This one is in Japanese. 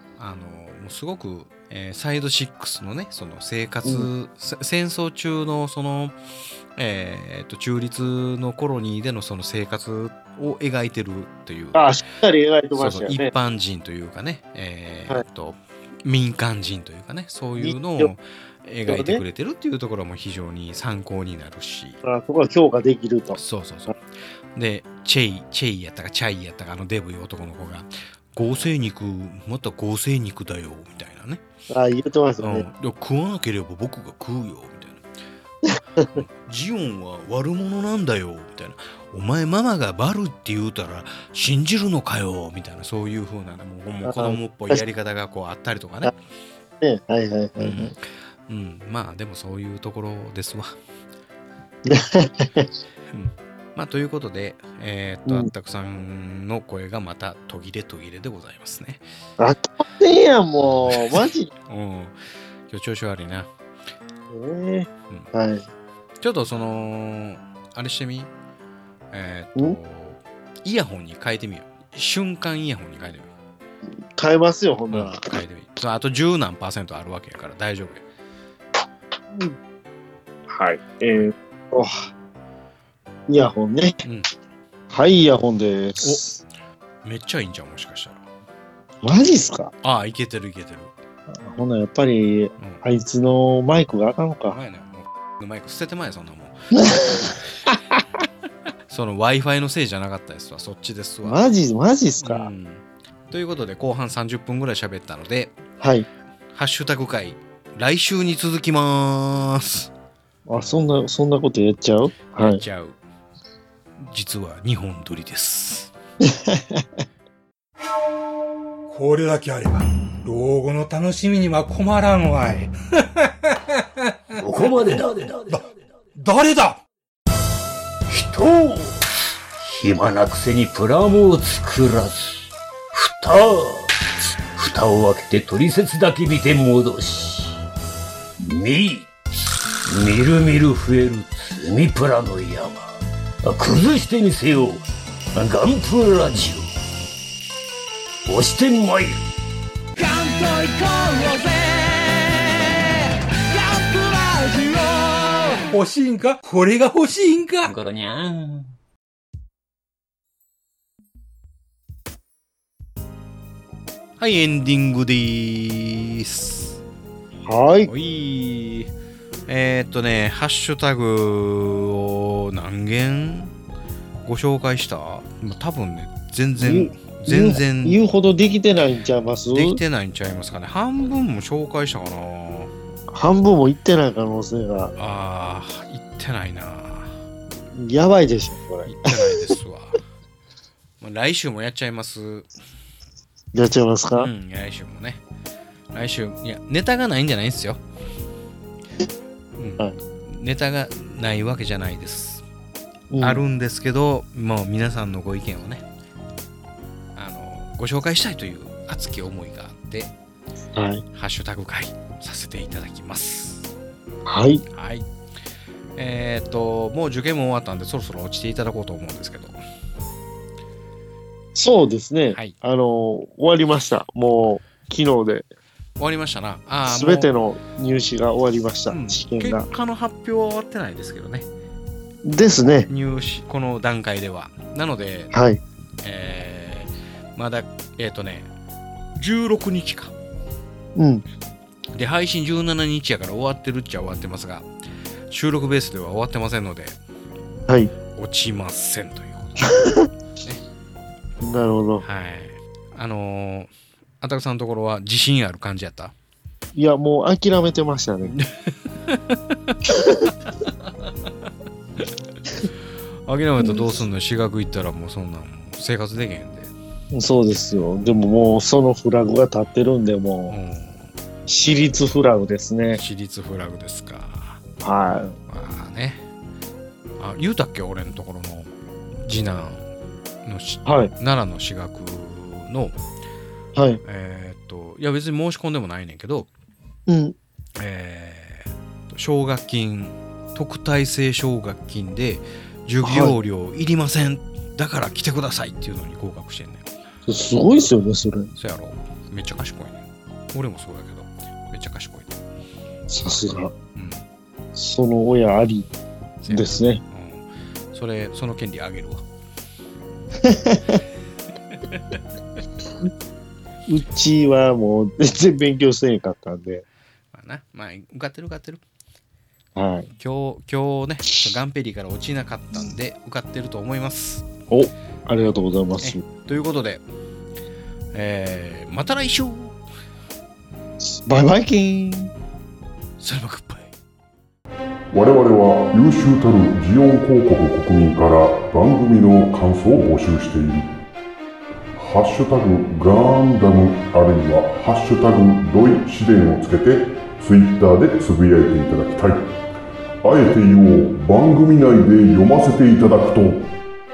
あのもうすごく、えーサイド6のねその生活、せ戦争中のその、えーえっと中立のコロニーでのその生活を描いてるというあしっかり描いてましそたうそうよ一ね般人というかね、えーはいえっと民間人というかねそういうの日常を描いてくれてるっていうところも非常に参考になるしあそこは強化できるとそうそうそうでチェイチェイやったかチャイやったかあのデブい男の子が「合成肉また合成肉だよ」みたいなねあ言ってますうよん、いね、や食わなければ僕が食うよみた いなジオンは悪者なんだよみたいなお前ママがバルって言うたら信じるのかよみたいなそういう風なねもうもう子供っぽいやり方がこうあったりとかね、ねはいはいはい、うはいん うん、まあでもそういうところですわ、うん、ままあ、ということで、えーっと、うんあったくさんの声がまた途切れ途切れでございますね。あきませんやん、もう。マジで。うん。今日調子悪いな。ねはい。ちょっとその、あれしてみ。えーっと、イヤホンに変えてみよう。瞬間イヤホンに変えてみよ変えますよ、ほんう。なうんら。、変えてみそうあと十何パーセントあるわけやから大丈夫や。はい。えー、おイヤホンね。うんはい、イヤホンです。めっちゃいいんじゃん、もしかしたら。マジっすかああ、いけてるいけてる。ほんならやっぱり、うん。あいつのマイクがあかんのおか。前ね、もうマイク捨ててまえ、そん なもん。その Wi-Fi のせいじゃなかったですわ、そっちですわ。マジ、マジっすか、うんということで、後半30分ぐらい喋ったので、はい。ハッシュタグ会、来週に続きまーす。あ、そんな、そんなことやっちゃうはやっい。ちゃう。実は2本撮りです。これだけあれば、老後の楽しみには困らんわい。ここまでだ。だ誰だ人を暇なくせにプラモを作らず、蓋蓋を開けて取説だけ見て戻し、見みるみる増える積みプラの山。崩してみせよう。ガンプラジオ。押してまいる。欲しいんかこれが欲しいんかゴロニャン。はい、エンディングでーす。はい。おいえー、っとね、ハッシュタグを何件ご紹介したまあ多分ね、全然、全然で言う言うほどできてないんちゃいますきてないんちゃいますかね。半分も紹介したかな半分もいってない可能性が。あー、行ってないなやばいでしょ、これ行。ってないです わ。まあ来週もやっちゃいます。うやっちゃいますか、ん、来週もね。来週、いや、ネタがないんじゃないんですよ。うんはいネタがないわけじゃないです。うんあるんですけど、もう皆さんのご意見をねあのご紹介したいという熱き思いがあってはい。ハッシュタグ会させていただきますはい。はいえっ、ともう受験も終わったんでそろそろ落ちていただこうと思うんですけどそうですね。はいあの、終わりました。もう、昨日で。終わりましたなあすべての、の入試が終わりました。うん試結験が。果の発表は終わってないですけどねですね。入試この段階ではなので、はい。えーまだえっ、とね16日かうん。で、配信17日やから終わってるっちゃ終わってますが、収録ベースでは終わってませんので、はい。落ちませんということで。 なるほはど。い。あのー、あたくさんのところは自信ある感じやったいや、もう諦めてましたね。 諦めたらどうすんの私学行ったらもうそんなんもう生活できへんで。そうですよ。でももう、そのフラグが立ってるんで、もうう、私立フラグですん。ね。私立フラグですか。はまあね。あ、言うたっけ俺のところの次男のしい。はい。奈良の私学の、はい。えーっと、いや別に申し込んでもないねんけど、うん。えー奨学金特待生奨学金で授業料いりません、だから来てくださいっていうのに合格してんねんすごいですよね、それ。そやろめっちゃ賢いねん俺もそうやけどめっちゃ賢いねさすが。うんその親ありせやろですね。うん、それその権利あげるわうちはもう、全然勉強してへんかったんで。まあなまあ受かってる受かってるはい。今日今日ねガンペリーから落ちなかったんで受かってると思いますありがとうございます。ということで、えーまた来週バイバイキーンサルバグッバイ我々は優秀たるジオン広告国民から番組の感想を募集している「ハッシュタグガンダム」あるいは「ハッシュタグロイ試練」をつけてツイッターでつぶやいていただきたいあえて言おう番組内で読ませていただくと